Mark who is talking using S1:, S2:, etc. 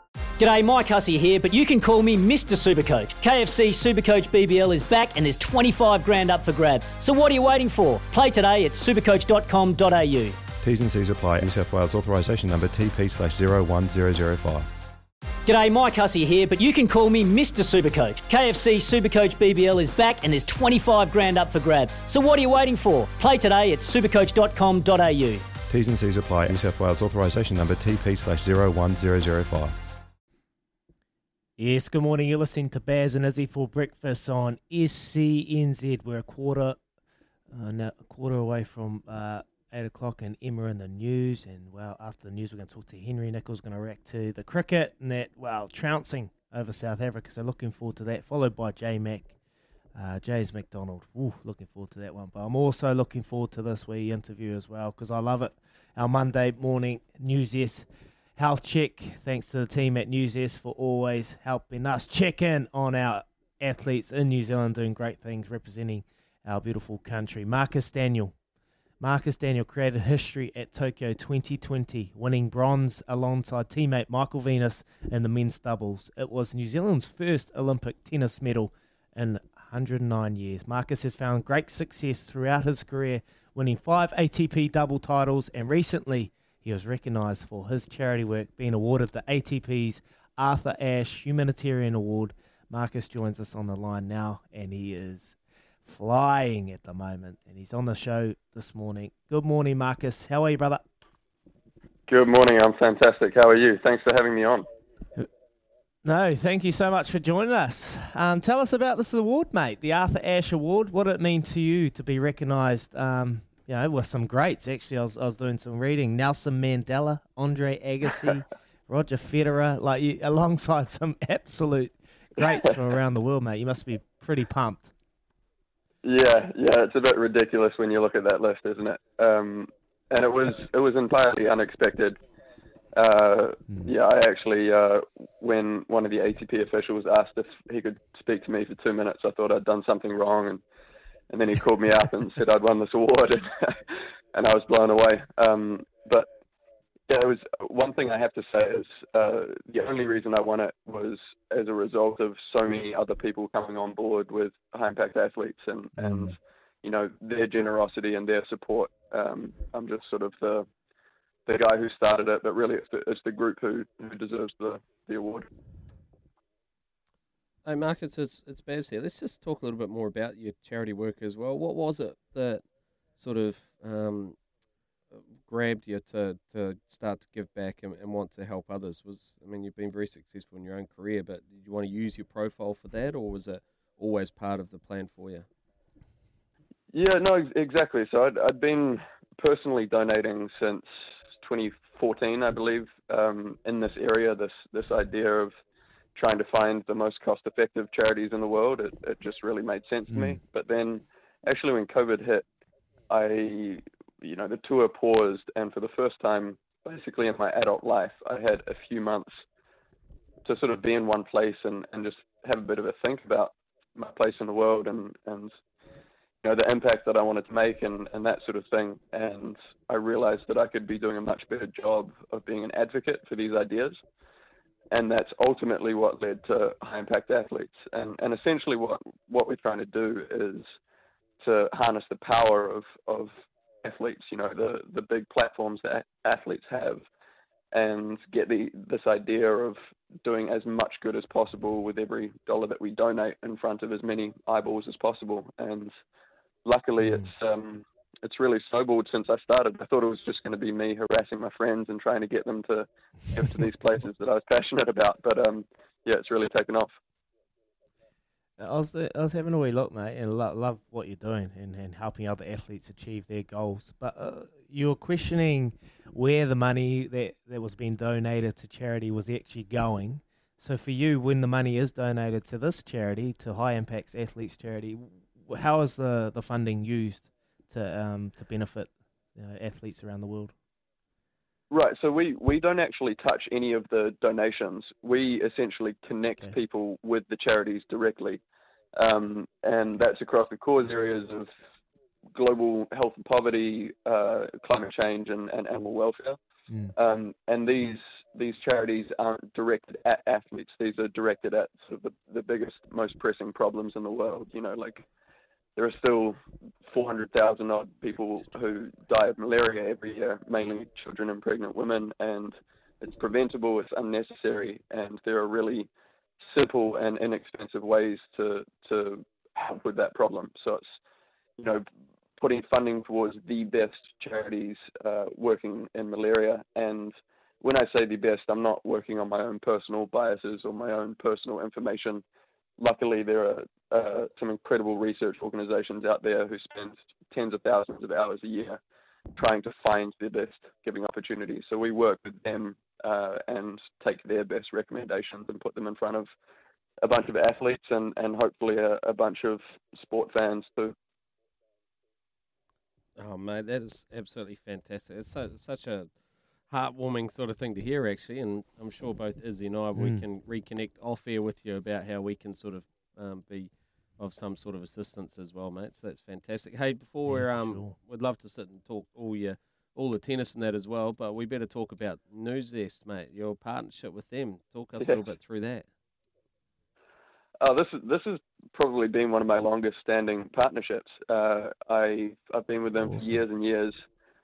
S1: G'day, Mike Hussey here, but you can call me Mr. Supercoach. KFC Supercoach BBL is back and there's 25 grand up for grabs. So what are you waiting for? Play today at supercoach.com.au.
S2: T's and C's apply. New South Wales authorisation number TP slash 01005.
S1: G'day, Mike Hussey here, but you can call me Mr. Supercoach. KFC Supercoach BBL is back and there's 25 grand up for grabs. So what are you waiting for? Play today at supercoach.com.au.
S2: T's and C's apply. New South Wales authorisation number TP slash 01005.
S3: Yes, good morning. You're listening to Baz and Izzy for breakfast on SENZ. We're a quarter, uh, no, a quarter away from uh, eight o'clock, and Emma in the news. And well, after the news, we're going to talk to Henry Nicholls. Going to react to the cricket and that well trouncing over South Africa. So looking forward to that. Followed by J Mac, uh, James McDonald. Ooh, looking forward to that one. But I'm also looking forward to this wee interview as well because I love it. Our Monday morning news yes health check. Thanks to the team at News for always helping us check in on our athletes in New Zealand doing great things representing our beautiful country. Marcus Daniell. Marcus Daniell created history at Tokyo 2020, winning bronze alongside teammate Michael Venus in the men's doubles. It was New Zealand's first Olympic tennis medal in 109 years. Marcus has found great success throughout his career, winning five ATP double titles and recently he was recognised for his charity work, being awarded the ATP's Arthur Ashe Humanitarian Award. Marcus joins us on the line now, and he is flying at the moment, and he's on the show this morning. Good morning, Marcus. How are you, brother?
S4: Good morning. I'm fantastic. How are you? Thanks for having me on.
S3: No, thank you so much for joining us. Um, tell us about this award, mate, the Arthur Ashe Award. What did it mean to you to be recognised um, you know, with some greats. Actually, I was, I was doing some reading. Nelson Mandela, Andre Agassi, Roger Federer, like you, alongside some absolute greats from around the world, mate. You must be pretty pumped.
S4: Yeah, yeah, it's a bit ridiculous when you look at that list, isn't it? Um, and it was it was entirely unexpected. Uh, mm. Yeah, I actually, uh, when one of the ATP officials asked if he could speak to me for two minutes, I thought I'd done something wrong, and and then he called me up and said I'd won this award, and, and I was blown away. Um, but yeah, it was one thing I have to say is uh, the only reason I won it was as a result of so many other people coming on board with high impact athletes and mm. and you know their generosity and their support. Um, I'm just sort of the the guy who started it, but really it's the, it's the group who, who deserves the, the award.
S5: Hey Marcus, it's, it's here. Let's just talk a little bit more about your charity work as well. What was it that sort of um, grabbed you to, to start to give back and, and want to help others? Was I mean, you've been very successful in your own career, but did you want to use your profile for that, or was it always part of the plan for you?
S4: Yeah, no, exactly. So I'd, I'd been personally donating since 2014, I believe, um, in this area. This this idea of trying to find the most cost effective charities in the world. It, it just really made sense mm. to me. Mm. But then actually when COVID hit, I, you know, the tour paused and for the first time basically in my adult life, I had a few months to sort of be in one place and, and just have a bit of a think about my place in the world and, and you know, the impact that I wanted to make and, and that sort of thing. And I realized that I could be doing a much better job of being an advocate for these ideas and that's ultimately what led to high impact athletes. And and essentially what what we're trying to do is to harness the power of of athletes, you know, the the big platforms that athletes have, and get the this idea of doing as much good as possible with every dollar that we donate in front of as many eyeballs as possible. And luckily, mm. it's um, it's really snowballed since I started. I thought it was just going to be me harassing my friends and trying to get them to give to these places that I was passionate about. But um, yeah, it's really taken off.
S3: I was I was having a wee look, mate, and love, love what you're doing and, and helping other athletes achieve their goals. But uh, you're questioning where the money that, that was being donated to charity was actually going. So for you, when the money is donated to this charity, to High Impacts Athletes Charity, how is the, the funding used to um, to benefit you know, athletes around the world?
S4: Right. So we, we don't actually touch any of the donations. We essentially connect
S3: Okay.
S4: people with the charities directly. Um, and that's across the cause areas of global health and poverty, uh, climate change, and, and animal welfare.
S3: Mm.
S4: Um, and these these charities aren't directed at athletes. These are directed at sort of the, the biggest, most pressing problems in the world. You know, like there are still 400,000 odd people who die of malaria every year, mainly children and pregnant women, and it's preventable, it's unnecessary, and there are really simple and inexpensive ways to to help with that problem. So it's you know putting funding towards the best charities uh, working in malaria. And when I say the best, I'm not working on my own personal biases or my own personal information. Luckily, there are uh, some incredible research organizations out there who spend tens of thousands of hours a year trying to find the best giving opportunities. So we work with them uh, and take their best recommendations and put them in front of a bunch of athletes and, and hopefully a, a bunch of sport fans too.
S5: Oh, mate, that is absolutely fantastic. It's so, such a heartwarming sort of thing to hear, actually. And I'm sure both Izzy and I, we
S3: Mm.
S5: can reconnect off air with you about how we can sort of um, be of some sort of assistance as well, mate. So that's fantastic. Hey, before
S3: Yeah,
S5: we're, um,
S3: sure.
S5: we'd love to sit and talk all your all the tennis and that as well, but we better talk about Nuzest, mate. Your partnership with them. Talk us a little bit through that.
S4: Oh, this is this has probably been one of my longest standing partnerships. Uh, I I've been with them for years and years.